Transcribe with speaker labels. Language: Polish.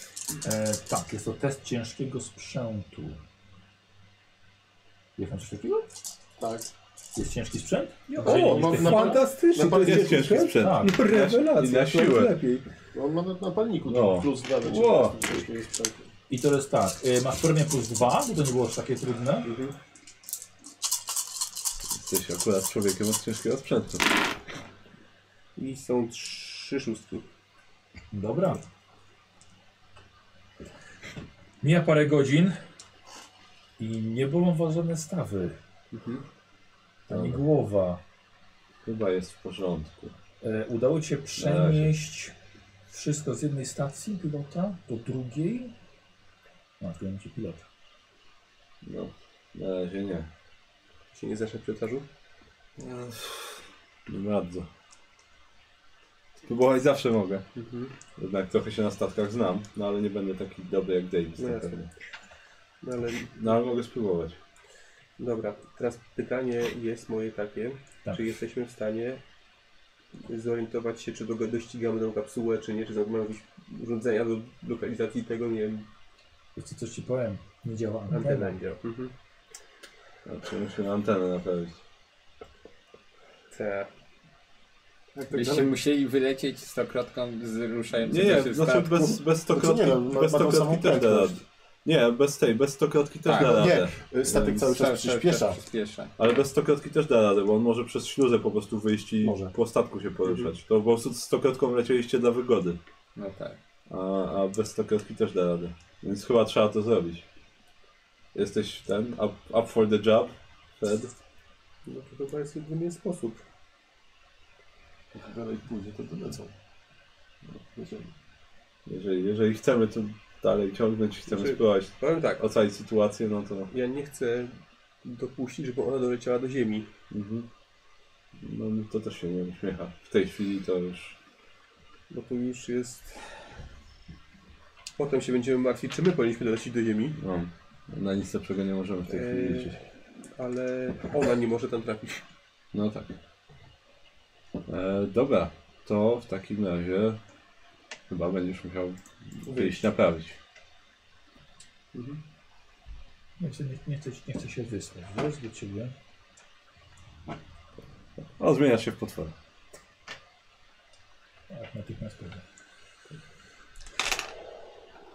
Speaker 1: E, tak, jest to test ciężkiego sprzętu. Jest tam coś takiego?
Speaker 2: Tak.
Speaker 1: Jest ciężki sprzęt?
Speaker 2: O,
Speaker 1: no
Speaker 2: mam na, pan,
Speaker 3: Fantastycznie!
Speaker 2: na, pan,
Speaker 4: no Jest ciężki sprzęt.
Speaker 1: Tak.
Speaker 4: I na siłę.
Speaker 3: lepiej.
Speaker 2: on ma no, na, na palniku
Speaker 4: No.
Speaker 2: plus dwa do
Speaker 4: Ło.
Speaker 2: 14.
Speaker 1: I to jest tak. E, masz premię plus dwa, bo to nie było aż takie trudne.
Speaker 4: Jesteś akurat człowiekiem od ciężkiego sprzętu.
Speaker 3: I są trzy szóstki.
Speaker 1: Dobra. Mija parę godzin. I nie bolą was żadne stawy. Ani głowa.
Speaker 4: Chyba jest w porządku.
Speaker 1: E, udało ci się przenieść wszystko z jednej stacji pilota do drugiej? No, tu macie pilota.
Speaker 4: No, na razie nie.
Speaker 3: Się nie zaszedł pilotażu?
Speaker 2: No.
Speaker 4: Nie bardzo. Próbować zawsze mogę.
Speaker 2: Mhm.
Speaker 4: Jednak trochę się na statkach znam, no ale nie będę taki dobry jak Davis
Speaker 3: No
Speaker 4: na
Speaker 3: jasne.
Speaker 4: pewno.
Speaker 3: No ale
Speaker 4: No ale mogę spróbować.
Speaker 3: dobra, teraz pytanie jest moje takie.
Speaker 1: Tak.
Speaker 3: Czy jesteśmy w stanie zorientować się, czy dogo- dościgamy tą kapsułę, czy nie, czy mamy jakieś urządzenia do lokalizacji tego, nie wiem,
Speaker 1: Wiesz co, coś ci powiem? Nie działa
Speaker 3: antena
Speaker 1: antena.
Speaker 3: nie działa. Mhm.
Speaker 4: Znaczy musimy antenę naprawić.
Speaker 3: Tak.
Speaker 2: Tak
Speaker 5: Byście musieli wylecieć stokrotką z ruszającego
Speaker 4: Nie, nie,
Speaker 5: się
Speaker 4: znaczy
Speaker 5: statku.
Speaker 4: bez, bez stokrotki,
Speaker 2: Znaczy nie, no,
Speaker 4: bez
Speaker 2: ma- ma tą
Speaker 4: stokrotki
Speaker 2: samą
Speaker 4: też da radę.
Speaker 2: prędkość. no
Speaker 4: Nie, bez tej, bez stokrotki też
Speaker 5: Tak,
Speaker 4: da radę.
Speaker 2: nie. e, Statek cały czas
Speaker 5: Cały czas
Speaker 2: przyspiesza.
Speaker 5: przyspiesza.
Speaker 4: Ale bez stokrotki też da radę, bo on może przez śluzę po prostu wyjść i
Speaker 2: Może. Mhm.
Speaker 4: po statku się poruszać. To po prostu z stokrotką lecieliście dla wygody,
Speaker 5: No tak.
Speaker 4: a, a bez stokrotki też da radę. Więc chyba trzeba to zrobić. Jesteś ten, up, up for the job, Fred?
Speaker 3: No to chyba jest jedyny sposób.
Speaker 2: Jak dalej pójdzie, to dolecą. No,
Speaker 4: Jeżeli, jeżeli chcemy to dalej ciągnąć, chcemy
Speaker 3: Znaczy-
Speaker 4: spróbować
Speaker 3: Powiem tak,
Speaker 4: ocalić sytuację, no to...
Speaker 3: ja nie chcę dopuścić, żeby ona doleciała do ziemi.
Speaker 4: Mhm. No mi to też się nie uśmiecha. W tej chwili to już...
Speaker 3: Bo tu już jest. Potem się będziemy martwić, czy my powinniśmy dolecieć do ziemi,
Speaker 4: No, na nic lepszego nie możemy w tej chwili
Speaker 3: Eee.
Speaker 4: liczyć.
Speaker 3: ale ona nie może tam trafić.
Speaker 4: No tak. E, dobra, to w takim razie chyba będziesz musiał wyjść naprawić.
Speaker 1: Nie chcę, nie, nie, chcę, nie chcę się wysłać. Wróć do ciebie.
Speaker 4: O, zmieniasz się w potwora.
Speaker 1: Tak, natychmiast powiem.